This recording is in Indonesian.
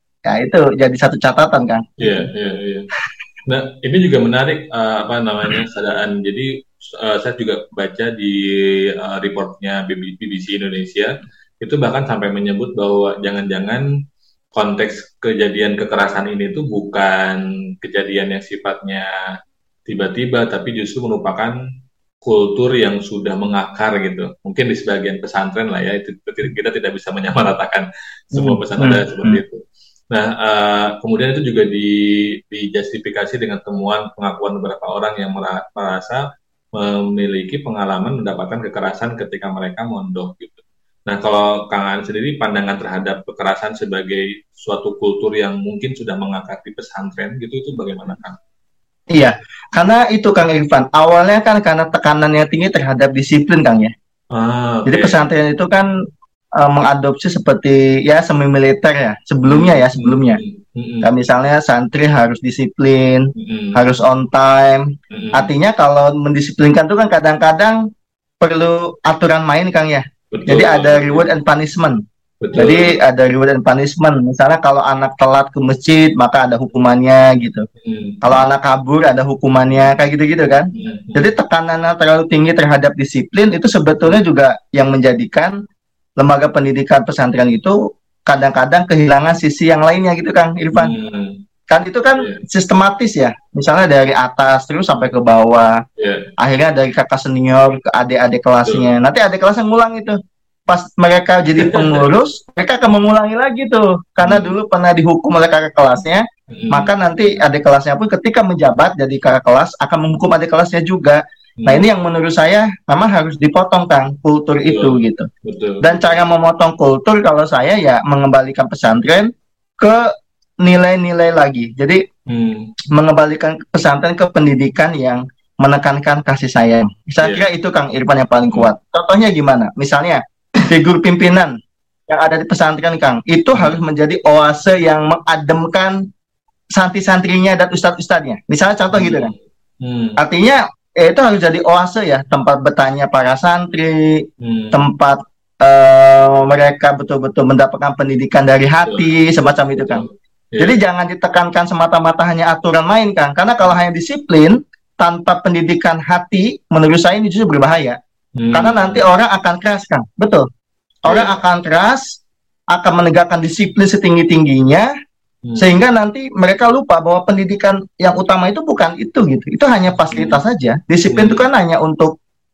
ya itu jadi satu catatan, Kang. Iya, yeah, iya, yeah, iya. Yeah. Nah, ini juga menarik uh, apa namanya sadaan. Jadi uh, saya juga baca di uh, reportnya BBC Indonesia itu bahkan sampai menyebut bahwa jangan-jangan konteks kejadian kekerasan ini tuh bukan kejadian yang sifatnya tiba-tiba, tapi justru merupakan kultur yang sudah mengakar gitu. Mungkin di sebagian pesantren lah ya, itu kita tidak bisa menyamaratakan semua hmm. pesantren hmm. seperti itu. Nah, uh, kemudian itu juga di, dijustifikasi dengan temuan pengakuan beberapa orang yang merasa memiliki pengalaman mendapatkan kekerasan ketika mereka mondok gitu. Nah, kalau Kang An sendiri pandangan terhadap kekerasan sebagai suatu kultur yang mungkin sudah mengakar di pesantren gitu itu bagaimana Kang? Iya, karena itu Kang Irfan, awalnya kan karena tekanan yang tinggi terhadap disiplin Kang ya. Ah, okay. Jadi pesantren itu kan uh, mengadopsi seperti ya semi militer ya sebelumnya ya sebelumnya. Mm-hmm. Nah, misalnya santri harus disiplin, mm-hmm. harus on time. Mm-hmm. Artinya kalau mendisiplinkan itu kan kadang-kadang perlu aturan main Kang ya. Betul, Jadi ada reward and punishment. Betul. Jadi ada reward and punishment. Misalnya kalau anak telat ke masjid maka ada hukumannya gitu. Hmm. Kalau anak kabur ada hukumannya kayak gitu-gitu kan. Hmm. Jadi tekanannya terlalu tinggi terhadap disiplin itu sebetulnya juga yang menjadikan lembaga pendidikan pesantren itu kadang-kadang kehilangan sisi yang lainnya gitu Kang Irfan. Hmm. Kan itu kan yeah. sistematis ya. Misalnya dari atas terus sampai ke bawah. Yeah. Akhirnya dari kakak senior ke adik-adik kelasnya. Nanti adik kelasnya ngulang itu pas mereka jadi pengurus, mereka akan mengulangi lagi tuh. Karena dulu pernah dihukum oleh kakak kelasnya, hmm. maka nanti adik kelasnya pun ketika menjabat jadi kakak kelas akan menghukum adik kelasnya juga. Nah ini yang menurut saya memang harus dipotong kang kultur Betul. itu gitu. Betul. Dan cara memotong kultur kalau saya ya mengembalikan pesantren ke nilai-nilai lagi. Jadi hmm. mengembalikan pesantren ke pendidikan yang menekankan kasih sayang. Saya yeah. kira itu Kang Irfan yang paling kuat. Contohnya gimana? Misalnya figur pimpinan yang ada di pesantren Kang itu harus menjadi oase yang mengademkan santri-santrinya dan ustadz-ustadznya. Misalnya contoh gitu kan. Hmm. Artinya eh, itu harus jadi oase ya tempat bertanya para santri, hmm. tempat uh, mereka betul-betul mendapatkan pendidikan dari hati betul. semacam itu kan. Yeah. Jadi jangan ditekankan semata-mata hanya aturan main kan, karena kalau hanya disiplin tanpa pendidikan hati, menurut saya ini justru berbahaya. Hmm. Karena nanti orang akan keras kan, betul. Orang yeah. akan keras, akan menegakkan disiplin setinggi-tingginya, hmm. sehingga nanti mereka lupa bahwa pendidikan yang utama itu bukan itu gitu. Itu hanya fasilitas hmm. saja. Disiplin hmm. itu kan hanya untuk